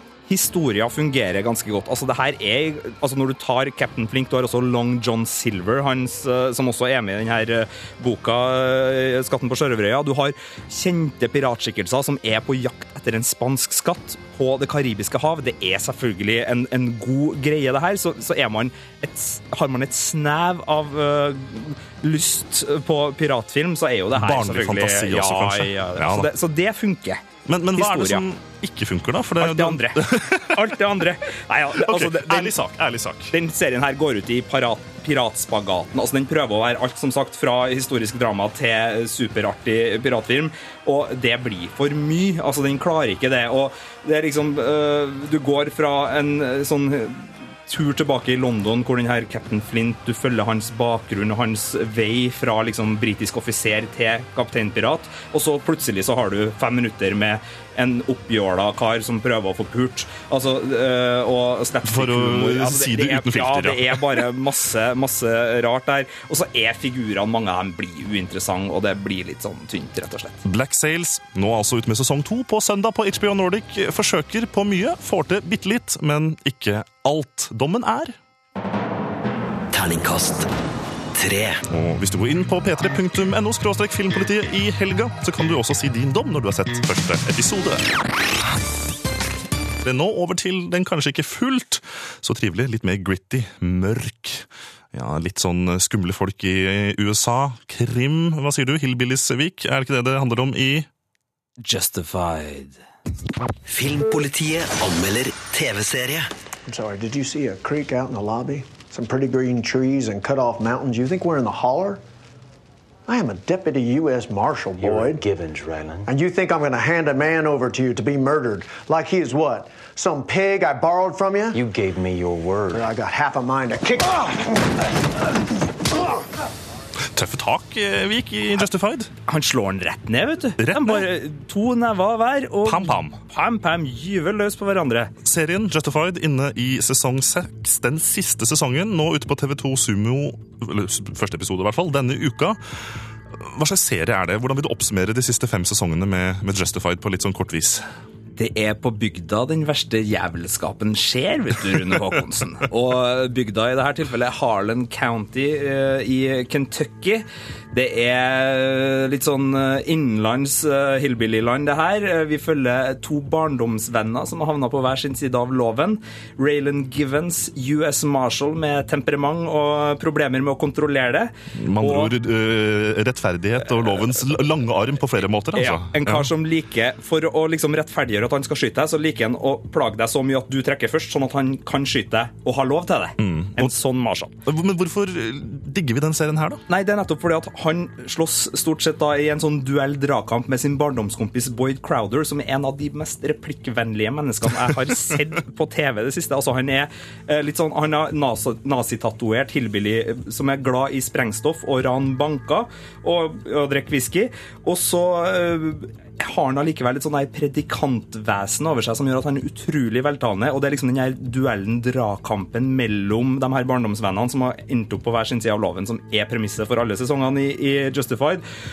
Historia fungerer ganske godt. Altså, det her er, altså Når du tar Captain Flink, du har også Long John Silver, hans, eh, som også er med i denne boka eh, 'Skatten på sjørøverøya'. Du har kjente piratskikkelser som er på jakt etter en spansk skatt på det karibiske hav. Det er selvfølgelig en, en god greie, det her. Så, så er man et, har man et snev av uh, lyst på piratfilm, så er jo det her Barnlig fantasi også, ja, kanskje. Ja, Ja, så, det, så det funker. Men, men hva er det som ikke funker, da? For det, Alt det andre. Alt det andre. Nei, ja, okay. Altså, den, ærlig sak. ærlig sak. Den serien her går ut i parat, piratspagaten. Altså, den prøver å være alt som sagt fra historisk drama til superartig piratfilm, og det blir for mye. Altså, den klarer ikke det. Og det er liksom øh, Du går fra en øh, sånn tur tilbake i London hvor den her Captain Flint, du følger hans bakgrunn og hans vei fra liksom britisk offiser til kapteinpirat, og så plutselig så har du fem minutter med en oppjåla kar som prøver å få pult. Altså, øh, og For å. Altså, si det er- uten filter, Ja, ja. det er bare masse, masse rart der. Og så er figurene, mange av dem blir uinteressante, og det blir litt sånn tynt, rett og slett. Black Sails, nå altså ut med sesong to på søndag på HBO Nordic, forsøker på mye, får til bitte litt, men ikke alt. Dommen er Terningkast Og hvis du går inn på p3.no filmpolitiet i helga, så kan du også si din dom når du har sett første episode. Det er nå over til den kanskje ikke fullt så trivelig, litt mer gritty, mørk. Ja, litt sånn skumle folk i USA. Krim, hva sier du? Hillbillies-vik? Er det ikke det det handler om i Justified. Filmpolitiet anmelder TV-serie. I'm sorry, did you see a creek out in the lobby? Some pretty green trees and cut off mountains. You think we're in the holler? I am a deputy U.S. Marshal, Boyd. Givens, Ryland. And you think I'm going to hand a man over to you to be murdered like he is what? Some pig I borrowed from you? You gave me your word. I got half a mind to kick. Tøffe tak, vi Vik, i Justified? Han slår den rett ned, vet du. Rett ned. bare to never hver, og Pam, pam. pam, pam, gyver løs på hverandre. Serien Justified inne i sesong seks, den siste sesongen, nå ute på TV2 Sumo, eller første episode i hvert fall, denne uka. Hva slags serie er det? Hvordan vil du oppsummere de siste fem sesongene med, med Justified på litt sånn kort vis? Det er på bygda den verste jævelskapen skjer, vet du, Rune Håkonsen. Og bygda i dette tilfellet er Harlan County eh, i Kentucky. Det er litt sånn eh, innenlands uh, hillbillyland, det her. Eh, Vi følger to barndomsvenner som har havna på hver sin side av loven. Raylan Givens, US Marshal med temperament og problemer med å kontrollere det. Med andre Og- ord eh, rettferdighet og lovens lange arm på flere måter, altså. Ja, en kar som liker, For å liksom rettferdiggjøre at han skal skyte deg, så liker han å plage deg så mye at du trekker først, sånn at han kan skyte deg og har lov til det. Mm. En sånn Marshall. Men hvorfor digger vi den serien her, da? Nei, det er nettopp fordi at han slåss stort sett da i en sånn duell dragkamp med sin barndomskompis Boyd Crowder, som er en av de mest replikkvennlige menneskene jeg har sett på TV det siste. Altså, han er eh, litt sånn, han har nazitatuert hillbilly eh, som er glad i sprengstoff og ran banker og, og drikker whisky. Og så eh, har han allikevel et sånn predikantvesen over seg som gjør at han er utrolig veltalende. Og det er liksom den her duellen, dragkampen mellom de her barndomsvennene som har endt opp på hver sin side av loven, som er premisset for alle sesongene i, i Justified.